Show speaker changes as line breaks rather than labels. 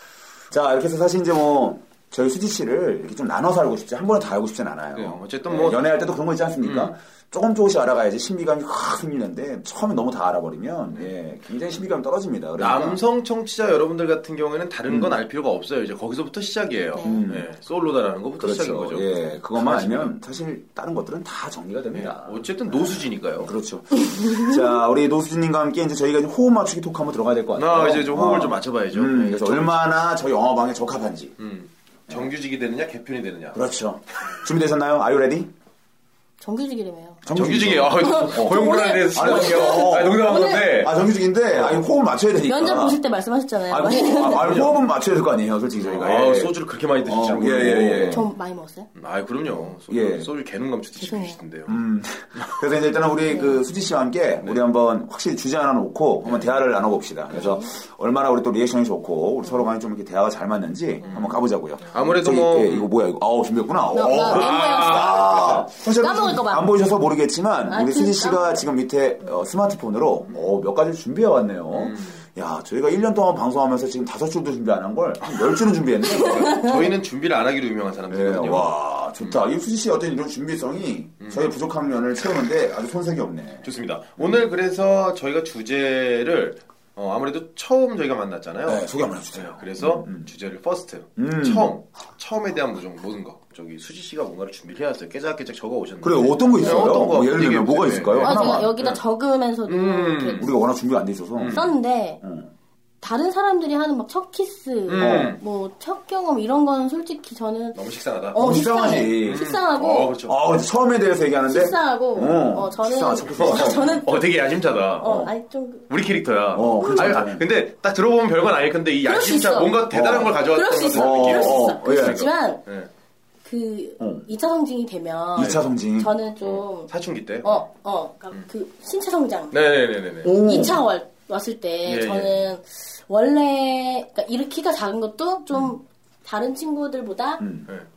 자 이렇게 해서 사실 이제 뭐 저희 수지 씨를 이렇게 좀 나눠서 알고 싶지 한 번에 다 알고 싶진 않아요.
그래요. 어쨌든 뭐-
예, 연애할 때도 그런 거 있지 않습니까?
음.
조금 조금씩 알아가야지 신비감이 확 생기는데 처음에 너무 다 알아버리면 예, 굉장히 신비감이 떨어집니다. 그러니까 음.
남성 청취자 여러분들 같은 경우에는 다른 건 알 필요가 없어요. 이제 거기서부터 시작이에요. 예, 솔로다라는 것부터 시작인
그렇죠.
거죠.
예, 그것만
사실은.
알면 사실 다른 것들은 다 정리가
예,
됩니다.
어쨌든 노수지니까요.
그렇죠. 자, 우리 노수진님과 함께 이제 저희가 이제 호흡 맞추기 토크 한번 들어가야 될 것 같아요.
나 이제 좀 호흡을
어.
좀 맞춰봐야죠.
음,
예,
그래서
정-
얼마나 저희 영화방에 적합한지.
음, 정규직이 되느냐 개편이 되느냐.
그렇죠. 준비되셨나요? Are you ready?
정규직이라며요.
정규직이에요. 고용불안에 대해서
오늘-
신경이요.
오늘-
아, 농담한
오늘-
건데.
아 정규직인데 아, 이거 호흡 맞춰야 되니까.
면접 보실 때 말씀하셨잖아요.
아, 호, 아, 아, 호흡은 맞춰야 될 거 아니에요, 솔직히 저희가.
아,
예.
소주를 그렇게 많이 드실 줄
어,
모르고.
예, 예, 예.
좀 많이 먹었어요?
아, 그럼요. 소주,
예.
소주 개눈 감추 드시고
죄송해요.
계시던데요.
음. 그래서 이제 일단은 우리 그 수지 씨와 함께
네.
우리 한번 확실히 주제 하나 놓고 한번 대화를 나눠봅시다. 그래서 얼마나 우리 또 리액션이 좋고 우리 서로 간에 좀 이렇게 대화가 잘 맞는지 한번 가보자고요.
음. 아무래도
저기,
뭐-
예, 이거 뭐야 이거? 아우 준비했구나.
나,
어.
나 멤버였어.
아, 사실
까먹을까 봐.
안 보이셔서 모르겠지만
아,
우리 수지
진짜?
씨가 지금 밑에 어, 스마트폰으로 어, 몇 가지를 준비해 왔네요.
음.
야, 저희가 1년 동안 방송하면서 지금 다섯 줄도 준비 안 한 걸 한 열줄은 준비했네.
저희는 준비를 안 하기로 유명한
예,
사람들이거든요.
와, 좋다. 이 수지 씨의 어떤 이런 준비성이
음.
저희 부족한 면을 채우는데 아주 손색이 없네.
좋습니다. 오늘 그래서 저희가 주제를 어, 아무래도 처음 저희가 만났잖아요.
네, 소개 한번 해주세요.
그래서 주제를 퍼스트
음.
처음 처음에 대한 모종 모든 거 저기 수지 씨가 뭔가를 준비를 해왔어요. 깨작깨작 적어 오셨는데
그래요, 어떤 거 있어요?
네, 어떤 거?
뭐 예를 들면 뭐가
네,
있을까요?
네.
아,
하나만.
제가 여기다 적으면서도
음.
이렇게
우리가 워낙 준비가 안 돼 있어서.
썼는데
음.
다른 사람들이 하는 막 첫 키스,
어.
음.
뭐 첫 경험 이런 건 솔직히 저는
너무 식상하다.
어,
식상하지.
식상해.
음.
식상하고
어, 그렇죠.
아, 근데 처음에 대해서 얘기하는데.
식상하고
어,
어, 저는
식상하죠. 식상하죠.
저는
어, 되게 야심차다.
어, 아니 좀
우리 캐릭터야.
어, 그렇죠.
아니, 아, 근데 딱 들어보면 별건 아닐 건데 이
그럴 수
야심차
있어.
뭔가 대단한
어.
걸 가져왔던
그럴 수 있어.
것 같은
그럴 수
느낌.
있어.
어,
그럴
예.
수 있지만
예.
그
어.
2차 성징이 되면
2차 성징.
저는 좀
사춘기 때.
어, 어, 그러니까 그 신체 성장
네네네네.
오.
2차 월, 왔을 때
예,
저는 원래 그러니까 이렇게 키가 작은 것도 좀 다른 친구들보다
음.
네.